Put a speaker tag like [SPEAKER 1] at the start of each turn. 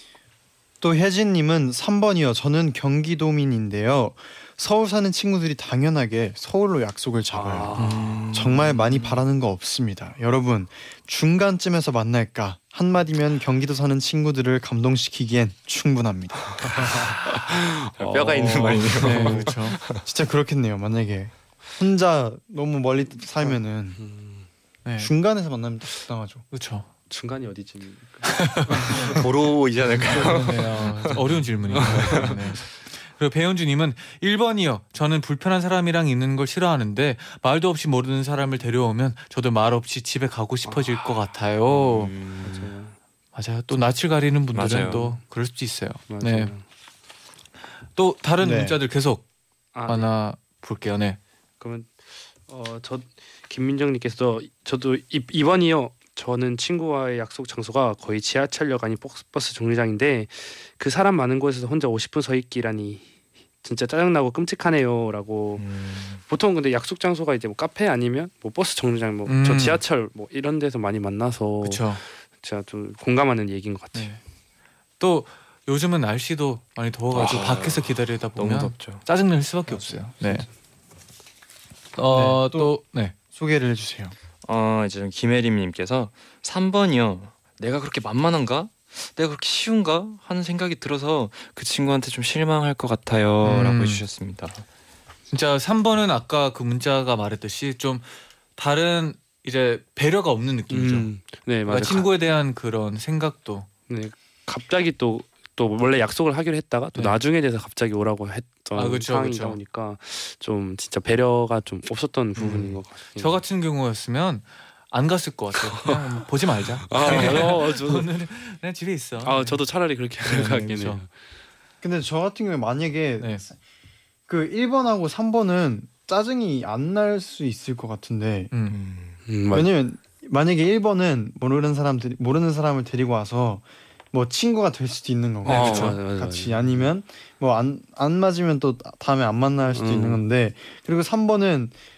[SPEAKER 1] 또 혜진님은 3번이요. 저는 경기도민인데요. 서울 사는 친구들이 당연하게 서울로 약속을 잡아요.
[SPEAKER 2] 음.
[SPEAKER 1] 정말 많이 바라는 거 없습니다. 여러분 중간쯤에서 만날까 한 마디면 경기도 사는 친구들을 감동시키기엔 충분합니다.
[SPEAKER 3] 뼈가 있는
[SPEAKER 2] 네,
[SPEAKER 3] 말이네요.
[SPEAKER 2] 그렇죠.
[SPEAKER 1] 진짜 그렇겠네요. 만약에 혼자 너무 멀리 살면은
[SPEAKER 4] 음,
[SPEAKER 2] 네,
[SPEAKER 1] 중간에서 만나면 딱 적당하죠.
[SPEAKER 2] 그렇죠.
[SPEAKER 4] 중간이 어디쯤?
[SPEAKER 3] 도로이지 않을까요?
[SPEAKER 2] 네, 어, 어려운 질문이에요. 네. 그리고 배현주님은 1번이요. 저는 불편한 사람이랑 있는 걸 싫어하는데 말도 없이 모르는 사람을 데려오면 저도 말 없이 집에 가고 싶어질 것 같아요.
[SPEAKER 4] 음.
[SPEAKER 3] 음,
[SPEAKER 4] 맞아요.
[SPEAKER 2] 맞아요. 또 낯을 가리는 분들은
[SPEAKER 3] 맞아요.
[SPEAKER 2] 또 그럴 수도 있어요.
[SPEAKER 4] 맞아요.
[SPEAKER 2] 네. 또 다른
[SPEAKER 1] 네.
[SPEAKER 2] 문자들 계속
[SPEAKER 4] 아, 네.
[SPEAKER 2] 만나 볼게요. 네.
[SPEAKER 4] 그러면 어저 김민정님께서 저도 이, 이번이요. 저는 친구와의 약속 장소가 거의 지하철역 아니 버스- 버스 정류장인데 그 사람 많은 곳에서 혼자 50분 서 있기라니 진짜 짜증나고 끔찍하네요라고
[SPEAKER 2] 음.
[SPEAKER 4] 보통 근데 약속 장소가 이제 뭐 카페 아니면 뭐 버스 정류장 뭐 저
[SPEAKER 2] 음.
[SPEAKER 4] 지하철 뭐 이런 데서 많이 만나서
[SPEAKER 2] 그렇죠.
[SPEAKER 4] 제가 좀 공감하는 얘기인 것 같아요.
[SPEAKER 2] 네. 또 요즘은 날씨도 많이 더워가지고
[SPEAKER 4] 아.
[SPEAKER 2] 밖에서 기다리다
[SPEAKER 3] 너무
[SPEAKER 2] 보면
[SPEAKER 3] 덥죠.
[SPEAKER 2] 짜증날 수밖에 없어요. 네. 어,
[SPEAKER 1] 네, 또-
[SPEAKER 2] 또 네.
[SPEAKER 1] 소개를 해주세요.
[SPEAKER 3] 어 이제 좀 김혜림님께서 3번이요. 내가 그렇게 만만한가? 내가 그렇게 쉬운가? 하는 생각이 들어서 그 친구한테 좀 실망할 것 같아요라고
[SPEAKER 2] 음.
[SPEAKER 3] 해주셨습니다.
[SPEAKER 2] 진짜 3번은 아까 그 문자가 말했듯이 좀 다른 이제 배려가 없는 느낌이죠.
[SPEAKER 4] 음, 네 맞아요.
[SPEAKER 2] 그러니까 친구에 대한 그런 생각도
[SPEAKER 4] 네, 갑자기 또 또 원래 약속을 하기로 했다가 또
[SPEAKER 2] 네.
[SPEAKER 4] 나중에 돼서 갑자기 오라고 했던
[SPEAKER 2] 아, 그쵸,
[SPEAKER 4] 상황이다
[SPEAKER 2] 그쵸.
[SPEAKER 4] 보니까 좀 진짜 배려가 좀 없었던 부분인 것 같아요.
[SPEAKER 2] 저 같은 경우였으면 안 갔을 것 같아요. 그냥 뭐 보지 말자.
[SPEAKER 4] 아, 어, 저도,
[SPEAKER 2] 오늘은 그냥 집에 있어.
[SPEAKER 4] 아 저도 차라리 그렇게
[SPEAKER 2] 네,
[SPEAKER 4] 생각하긴
[SPEAKER 2] 그쵸.
[SPEAKER 4] 해요.
[SPEAKER 1] 근데 저 같은 경우에 만약에
[SPEAKER 2] 네.
[SPEAKER 1] 그 1번하고 3번은 짜증이 안 날 수 있을 것 같은데
[SPEAKER 2] 음.
[SPEAKER 4] 음, 맞-
[SPEAKER 1] 왜냐면 만약에 1번은 모르는 사람들 모르는 사람을 데리고 와서 뭐 친구가 될 수도 있는 거고
[SPEAKER 4] 네, 그쵸. 맞아요, 맞아요,
[SPEAKER 1] 같이
[SPEAKER 4] 맞아요.
[SPEAKER 1] 아니면 뭐 안 안 맞으면 또 다음에 안 만날 수도
[SPEAKER 4] 음.
[SPEAKER 1] 있는 건데 그리고 3번은